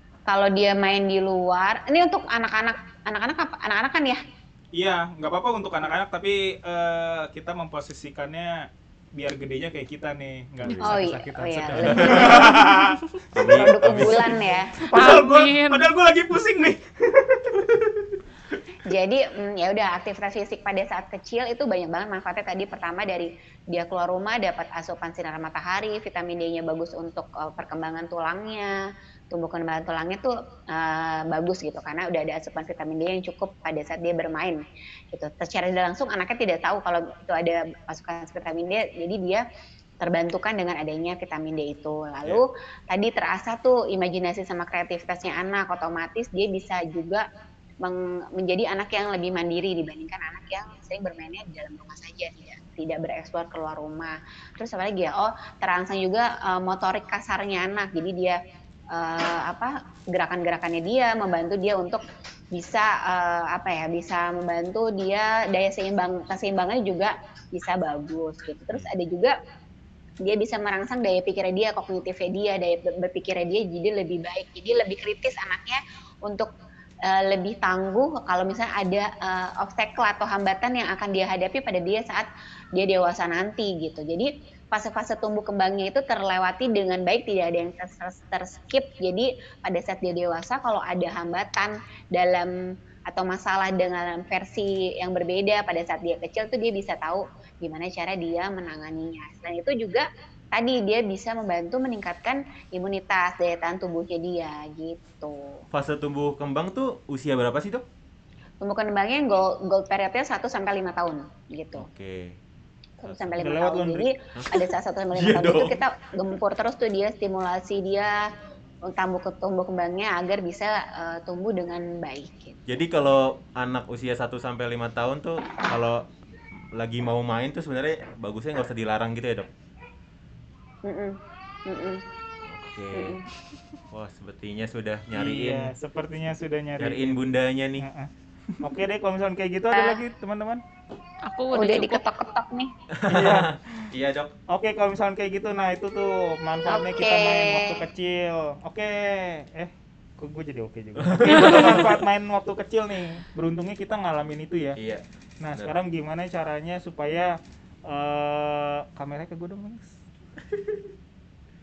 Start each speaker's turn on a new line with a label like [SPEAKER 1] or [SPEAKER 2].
[SPEAKER 1] kalau dia main di luar ini untuk anak-anak anak-anak apa anak-anak kan ya
[SPEAKER 2] iya nggak apa-apa untuk anak-anak tapi eh, kita memposisikannya biar gedenya kayak kita nih nggak bisa
[SPEAKER 1] oh iya
[SPEAKER 2] kesakitan
[SPEAKER 1] oh iya
[SPEAKER 2] sedang.
[SPEAKER 1] lebih produk unggulan ya
[SPEAKER 2] Padahal gue
[SPEAKER 3] Amin.
[SPEAKER 2] padahal gue lagi pusing nih.
[SPEAKER 1] Jadi mm, ya udah aktivitas fisik pada saat kecil itu banyak banget manfaatnya tadi pertama dari dia keluar rumah dapat asupan sinar matahari, vitamin D-nya bagus untuk eh, perkembangan tulangnya, tumbuh kembang tulangnya tuh eh, bagus gitu karena udah ada asupan vitamin D yang cukup pada saat dia bermain gitu. Secara tidak langsung anaknya tidak tahu kalau itu ada asupan vitamin D, jadi dia terbantukan dengan adanya vitamin D itu. Lalu tadi terasa tuh imajinasi sama kreativitasnya anak otomatis dia bisa juga meng- menjadi anak yang lebih mandiri dibandingkan anak yang sering bermainnya di dalam rumah saja tidak tidak bereksplor keluar rumah terus apa lagi ya oh terangsang juga eh, motorik kasarnya anak jadi dia eh, apa gerakan-gerakannya dia membantu dia untuk bisa eh, apa ya bisa membantu dia daya seimbang keseimbangannya juga bisa bagus gitu terus ada juga dia bisa merangsang daya pikirnya dia kognitifnya dia daya ber- berpikirnya dia jadi lebih baik jadi lebih kritis anaknya untuk eh, lebih tangguh kalau misalnya ada eh, obstacle atau hambatan yang akan dia hadapi pada dia saat dia dewasa nanti gitu. Jadi fase-fase tumbuh kembangnya itu terlewati dengan baik, tidak ada yang ter- ter- terskip. Jadi pada saat dia dewasa kalau ada hambatan dalam atau masalah dengan versi yang berbeda pada saat dia kecil tuh dia bisa tahu gimana cara dia menanganinya. Selain itu juga tadi dia bisa membantu meningkatkan imunitas daya tahan tubuhnya dia gitu.
[SPEAKER 4] Fase tumbuh kembang tuh usia berapa sih, Dok?
[SPEAKER 1] tumbuh kembangnya gold, gold periodnya 1 sampai 5 tahun gitu.
[SPEAKER 4] Oke.
[SPEAKER 1] 1 sampai
[SPEAKER 2] Udah
[SPEAKER 1] 5
[SPEAKER 2] lewat,
[SPEAKER 1] tahun.
[SPEAKER 2] Laundry.
[SPEAKER 1] Jadi ada saat 1 sampai 5
[SPEAKER 4] Iya
[SPEAKER 1] tahun itu
[SPEAKER 4] dong.
[SPEAKER 1] kita gempur terus tuh dia stimulasi dia tumbuh ke tumbuh kembangnya agar bisa eh, tumbuh dengan baik gitu.
[SPEAKER 4] Jadi kalau anak usia 1 sampai 5 tahun tuh kalau lagi mau main tuh sebenarnya bagusnya nggak usah dilarang gitu ya, Dok.
[SPEAKER 1] Mm-mm. Mm-mm.
[SPEAKER 4] Oke. Wah, sepertinya sudah nyariin
[SPEAKER 2] Iya, sepertinya sudah nyariin. Iya.
[SPEAKER 4] nyariin bundanya nih.
[SPEAKER 2] Heeh. Oke deh, kalau misalnya kayak gitu
[SPEAKER 1] Ah.
[SPEAKER 2] ada lagi teman-teman.
[SPEAKER 3] Aku
[SPEAKER 1] Udah,
[SPEAKER 3] udah cukup.
[SPEAKER 1] diketok-ketok nih.
[SPEAKER 2] Iya.
[SPEAKER 4] Iya, Dok.
[SPEAKER 2] Oke, kalau misalnya kayak gitu, nah itu tuh manfaatnya
[SPEAKER 1] Oke.
[SPEAKER 2] kita main waktu kecil. Oke, eh, kok Kok gue jadi oke juga. Oke, manfaat main waktu kecil nih. Beruntungnya kita ngalamin itu ya.
[SPEAKER 4] Iya.
[SPEAKER 2] Nah,
[SPEAKER 4] Bener.
[SPEAKER 2] sekarang gimana caranya supaya eh kameranya ke gue dong, Mas?